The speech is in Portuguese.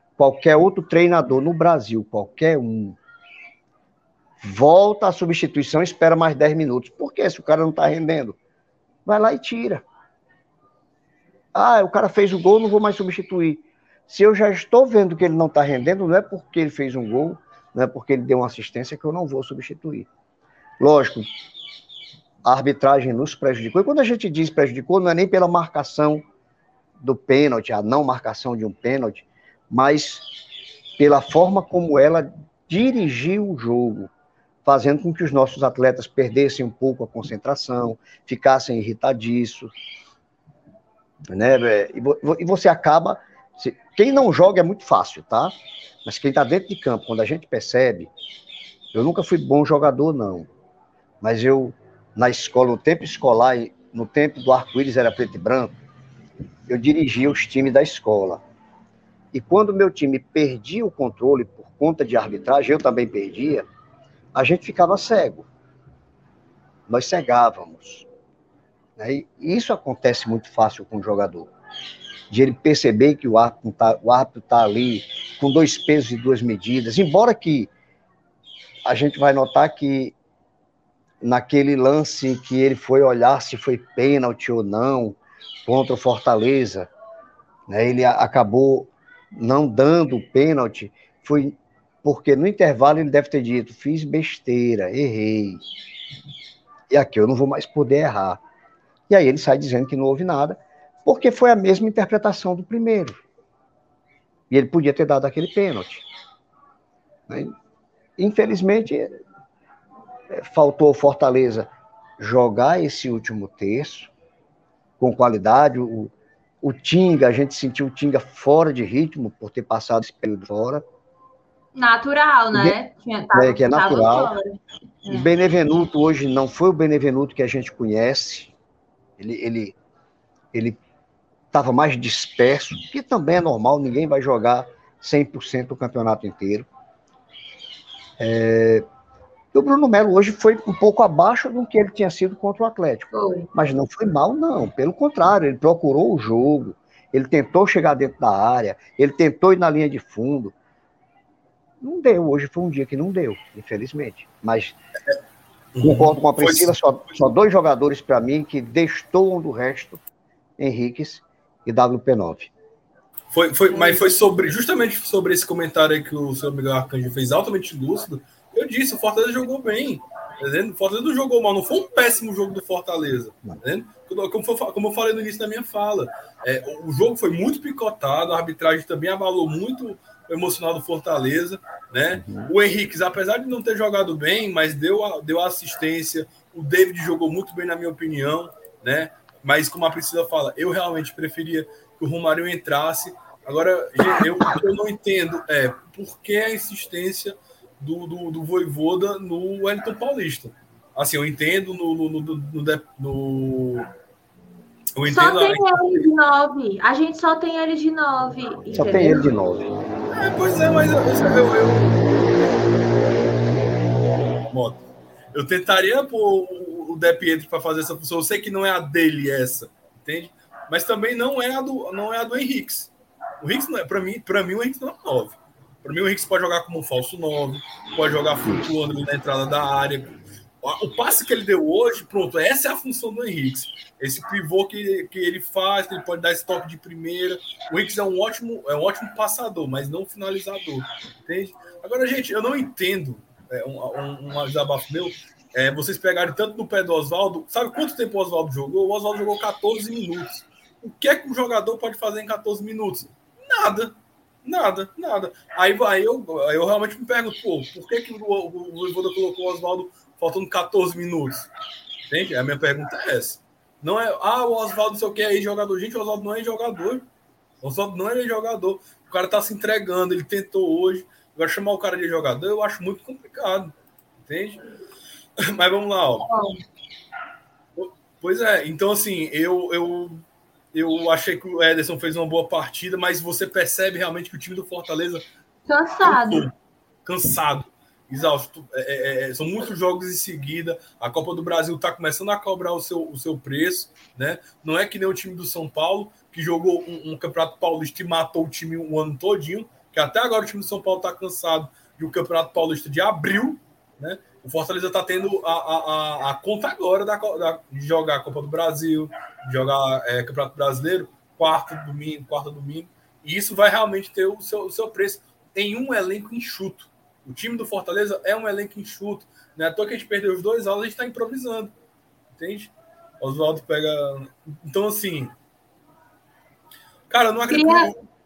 Qualquer outro treinador no Brasil, qualquer um, volta a substituição, espera mais 10 minutos. Por quê? Se o cara não está rendendo, vai lá e tira. Ah, o cara fez o gol, não vou mais substituir. Se eu já estou vendo que ele não está rendendo, não é porque ele fez um gol, não é porque ele deu uma assistência que eu não vou substituir. Lógico, a arbitragem nos prejudicou. E quando a gente diz prejudicou, não é nem pela marcação do pênalti, a não marcação de um pênalti, mas pela forma como ela dirigiu o jogo, fazendo com que os nossos atletas perdessem um pouco a concentração, ficassem irritadiços. Né? E você acaba. Quem não joga é muito fácil, tá? Mas quem está dentro de campo, quando a gente percebe. Eu nunca fui bom jogador, não. Mas eu, na escola, no tempo escolar, no tempo do arco-íris era preto e branco, eu dirigia os times da escola. E quando meu time perdia o controle por conta de arbitragem, eu também perdia, a gente ficava cego. Nós cegávamos. Né? E isso acontece muito fácil com o jogador. De ele perceber que o árbitro está tá ali com dois pesos e duas medidas. Embora que a gente vai notar que naquele lance que ele foi olhar se foi pênalti ou não contra o Fortaleza, né, ele acabou não dando o pênalti, foi porque no intervalo ele deve ter dito: fiz besteira, errei. E aqui eu não vou mais poder errar. E aí ele sai dizendo que não houve nada, porque foi a mesma interpretação do primeiro. E ele podia ter dado aquele pênalti. Né? Infelizmente, faltou ao Fortaleza jogar esse último terço com qualidade. O, o Tinga, a gente sentiu o Tinga fora de ritmo por ter passado esse período fora. Natural, né? é, que é natural. É. O Benevenuto hoje não foi o Benevenuto que a gente conhece. Ele ele ele estava mais disperso, que também é normal, ninguém vai jogar 100% o campeonato inteiro. É, o Bruno Melo hoje foi um pouco abaixo do que ele tinha sido contra o Atlético. Foi. Mas não foi mal, não. Pelo contrário, ele procurou o jogo, ele tentou chegar dentro da área, ele tentou ir na linha de fundo. Não deu. Hoje foi um dia que não deu, infelizmente. Mas concordo com a Priscila, só, só dois jogadores para mim que destoam do resto: Henriques e WP9. Foi, foi, mas foi sobre justamente sobre esse comentário aí que o seu amigo Arcanjo fez altamente lúcido eu disse, o Fortaleza jogou bem. Tá o Fortaleza não jogou mal, não foi um péssimo jogo do Fortaleza. Tá como, como, eu falei no início da minha fala, é, o jogo foi muito picotado, a arbitragem também abalou muito o emocional do Fortaleza. Né? Uhum. O Henrique, apesar de não ter jogado bem, mas deu, deu assistência. O David jogou muito bem, na minha opinião. Né? Mas, como a Priscila fala, eu realmente preferia que o Romário entrasse. Agora, eu, eu não entendo é, por que a insistência do, do, do Voivoda no Wellington Paulista. Assim, eu entendo no. no, no, no, no eu entendo só tem a... ele de 9. A gente só tem ele de 9. Só tem ele de 9. É, pois é, mas eu, eu, eu, Moto. Eu tentaria pôr o De Pietro para fazer essa função. Eu sei que não é a dele essa, entende? Mas também não é a do, não é a do Henrique. O Henrique não é, para mim, para mim o Henrique não é 9. Para mim, o Henrique pode jogar como um falso 9, pode jogar flutuando na entrada da área. O passe que ele deu hoje, pronto, essa é a função do Henrique. Esse pivô que, que ele faz, que ele pode dar esse toque de primeira. O Henrique é um ótimo, é um ótimo passador, mas não finalizador. Entende? Agora, gente, eu não entendo é, um, um, um desabafo meu. É, vocês pegarem tanto no pé do Oswaldo. Sabe quanto tempo o Oswaldo jogou? O Oswaldo jogou 14 minutos. O que é que um jogador pode fazer em 14 minutos? Nada. Nada, nada. Aí, aí eu, aí eu realmente me pergunto, pô, por que, que o, o, colocou o Oswaldo faltando 14 minutos? Entende? A minha pergunta é essa. Não é, ah, o Oswaldo não sei o que é jogador. Gente, o Oswaldo não é jogador. O Oswaldo não é jogador. O cara tá se entregando, ele tentou hoje. Vai chamar o cara de jogador, eu acho muito complicado. Entende? Mas vamos lá, ó. Pois é, então assim, eu, eu eu achei que o Ederson fez uma boa partida, mas você percebe realmente que o time do Fortaleza. Cansado. Cansado, exausto. É, é, é, são muitos jogos em seguida. A Copa do Brasil está começando a cobrar o seu, o seu preço. Né? Não é que nem o time do São Paulo, que jogou um, um Campeonato Paulista e matou o time o ano todinho. Que até agora o time do São Paulo está cansado de um Campeonato Paulista de abril. Né? O Fortaleza está tendo a, a, a, conta agora da, da, de jogar a Copa do Brasil, jogar é, Campeonato Brasileiro, quarto domingo, quarto domingo. E isso vai realmente ter o seu, o seu preço em um elenco enxuto. O time do Fortaleza é um elenco enxuto. Não é à toa que a gente perdeu os dois aulas, a gente está improvisando. Entende? Oswaldo pega. Então, assim. Cara, eu não acredito.